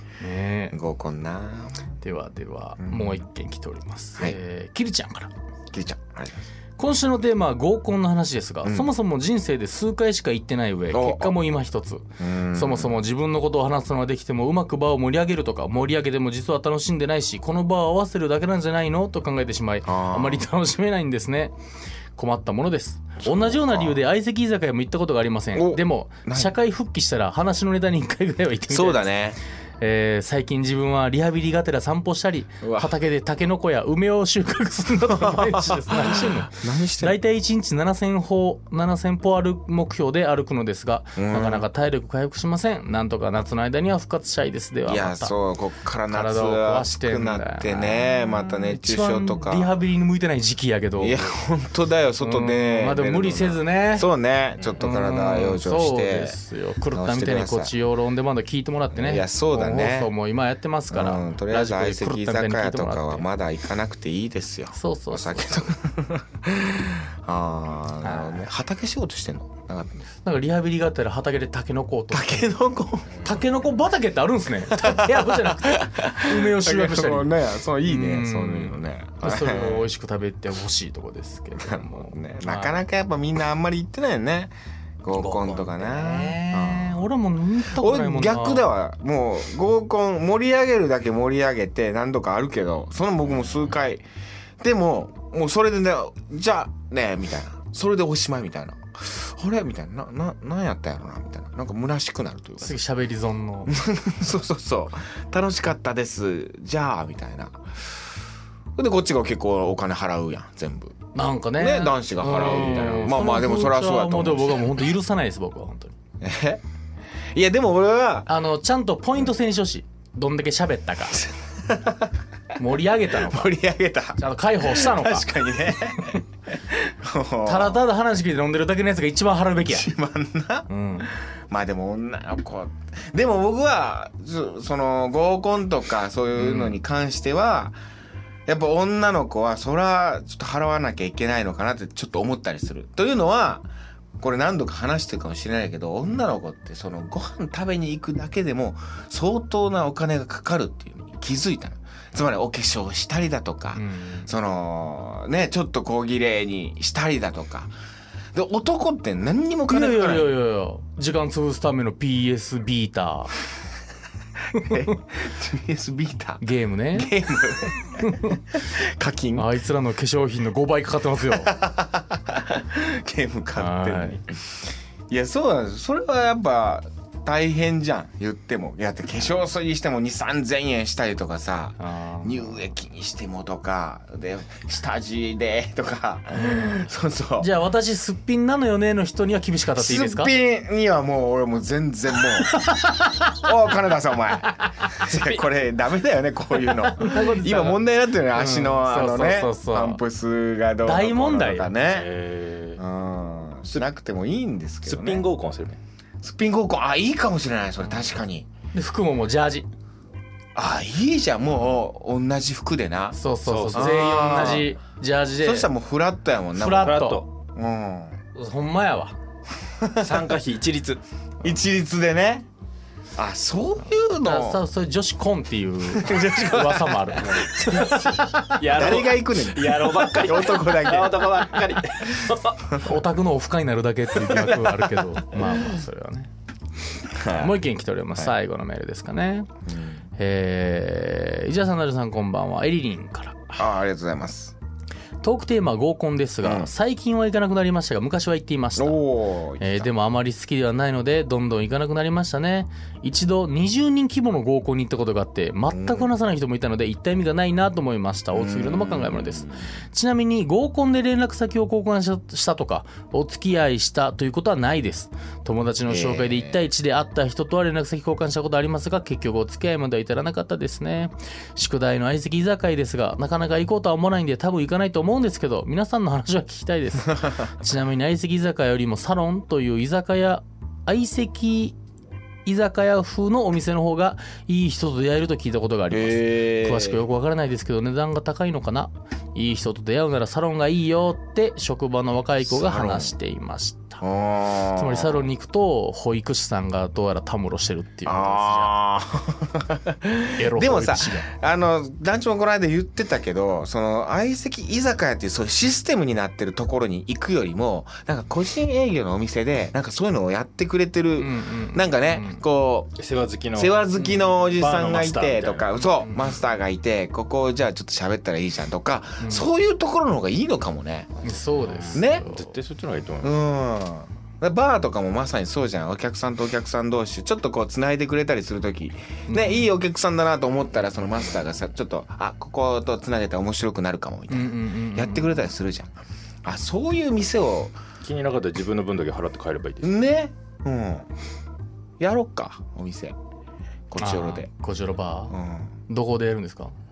え合コンな。ではではもう一件来ております、はいえーキルちゃんからキリちゃんありがとうございます今週のテーマは合コンの話ですが、んそもそも人生で数回しか行ってない上お結果も今一つうんそもそも自分のことを話すのができてもうまく場を盛り上げるとか盛り上げても実は楽しんでないしこの場を合わせるだけなんじゃないのと考えてしまいあーあまり楽しめないんですね困ったものです同じような理由で相席居酒屋も行ったことがありませんおでもない社会復帰したら話のネタに1回ぐらいは行ってみたいで すそうだね。えー最近自分はリハビリがてら散歩したりうわ畑でタケノコや梅を収穫するなどの毎 日です何してんの何して大体1日7000歩7000歩歩く目標で歩くのですがうんなかなか体力回復しませんなんとか夏の間には復活したいですではいやまたそうこっから夏体を壊し暑てくんだよなってねまた熱中症と一番リハかビリに向いてない時期やけどいや本当だよ外うでんまあでも無理せずねそうねちょっと体養生うんしそうてですよ狂ったみたいにこっち用ローンデマンド聞いてもらってねいやそうだね放送も今やってますから、うんとりあえず相席居酒屋とかはままだ行かなくていいですよそうそうおそう酒とか ああなるほどね畑仕事してんのなかったねなんかリハビリがあったら畑でタケノコをとタケノコタケノコ畑ってあるんですね竹やぶじゃな くて梅を収穫したりねそういいうんねそういうのねそれを美味しく食べてほしいとこですけども、ねなかなかやっぱみんなあんまり行ってないよね合コンとかねね俺も飲みたことないも俺んな逆だわもう合コン盛り上げるだけ盛り上げて何度かあるけどその僕も数回でももうそれでねじゃあねみたいなそれでおしまいみたいなあれみたいななななんやったやろなみたいななんか虚しくなるというかすぐ喋り損の そうそうそう楽しかったですじゃあみたいなでこっちが結構お金払うやん全部なんかねね男子が払うみたいなうんまあまあでもそれはそうだと思うしの風潮はもでも僕はもう本当許さないです僕は本当にえいやでも俺はあのちゃんとポイント選手しどんだけ喋ったか 盛り上げたのか盛り上げたちゃんと解放したのか確かに ねただただ話聞いて飲んでるだけのやつが一番払うべきや、自慢なうん、まあでも女の子でも僕はそその合コンとかそういうのに関しては、やっぱ女の子はそらちょっと払わなきゃいけないのかなってちょっと思ったりする。というのはこれ何度か話してるかもしれないけど女の子ってそのご飯食べに行くだけでも相当なお金がかかるっていうのに気づいたの。つまりお化粧したりだとか、うんそのねちょっと小綺麗にしたりだとかで男って何にもいや金いかかやらいないやいや時間潰すための PS ビータ PS ビーターゲームねー課金あいつらの化粧品の5倍かかってますよゲーム買ってんのにはいいやそうなんですそれはやっぱ大変じゃん言ってもいやって化粧水にしても2 3千円したりとかさあー乳液にしてもとかで下地でとかそうそう じゃあ私すっぴんなのよねの人には厳しかったっていいですかすっぴんにはもう俺もう全然も うおう金出せお前これダメだよねこういう の今問題になってるね足のあのねそうそうそうそうパンプスがどうのこう大問の題とよかねえーうんしなくてもいいんですけすどっねぴん合コンするねすっぴん合コンあいいかもしれないそれ確かにで服ももうジャージあいいじゃんもう同じ服でなそうそうそそうう全員同じジャージでそしたらもうフラットやもんなフラフッラトットうんほんまやわ参加費一律一律でねあそういうだからのさそういう女子コンって いう噂もあるやろ誰が行くねんやろうばっ かり男 だけやろうとこばっかりオタクのオフ会になるだけっていう疑惑はある けどまあまあそれはねはいもう一件来ております、最後のメールですかねうんえー、伊沢さんなるさんこんばんはエリリンからあありがとうございますトークテーマは合コンですが、うん最近は行かなくなりましたが昔は行っていましたおおえーでもあまり好きではないのでどんどん行かなくなりましたね一度20人規模の合コンに行ったことがあって全く話さない人もいたので行った意味がないなと思いました大すぎるのも考えものですちなみに合コンで連絡先を交換したしたとかお付き合いしたということはないです友達の紹介でえー1対1で会った人とは連絡先交換したことありますが結局お付き合いまでは至らなかったですね宿題の相席居酒屋ですがなかなか行こうとは思わないんで多分行かないと思うんですけど皆さんの話は聞きたいです ちなみに相席居酒屋よりもサロンという居酒屋相席居酒屋風のお店の方がいい人と出会えると聞いたことがあります、え詳しくよくわからないですけど値段が高いのかないい人と出会うならサロンがいいよって職場の若い子が話していましたあーつまりサロンに行くと保育士さんがどうやらたむろしてるっていうこあとですじゃあエローでも保さ育士があの団長もこの間言ってたけどその相席居酒屋っていうそういうシステムになってるところに行くよりもなんか個人営業のお店でなんかそういうのをやってくれてる、うんうんなんかね、うんこう世話好きの世話好きのおじさんがいバーてのマスターみたいなとかそうマスターがいてここじゃあちょっと喋ったらいいじゃんとか、そういうところの方がいいのかもね。そうですね絶対そっちの方がいいと思う。うんバーとかもまさにそうじゃんお客さんとお客さん同士ちょっとこうつないでくれたりする時ね、いいお客さんだなと思ったらそのマスターがさちょっとあこことつなげたら面白くなるかもみたういんうな、んうんうんやってくれたりするじゃんあそういう店を気になかったら自分の分だけ払って帰ればいいですねうんやろっかお店こっちよろであーこちよろバうーんどこでやるんですか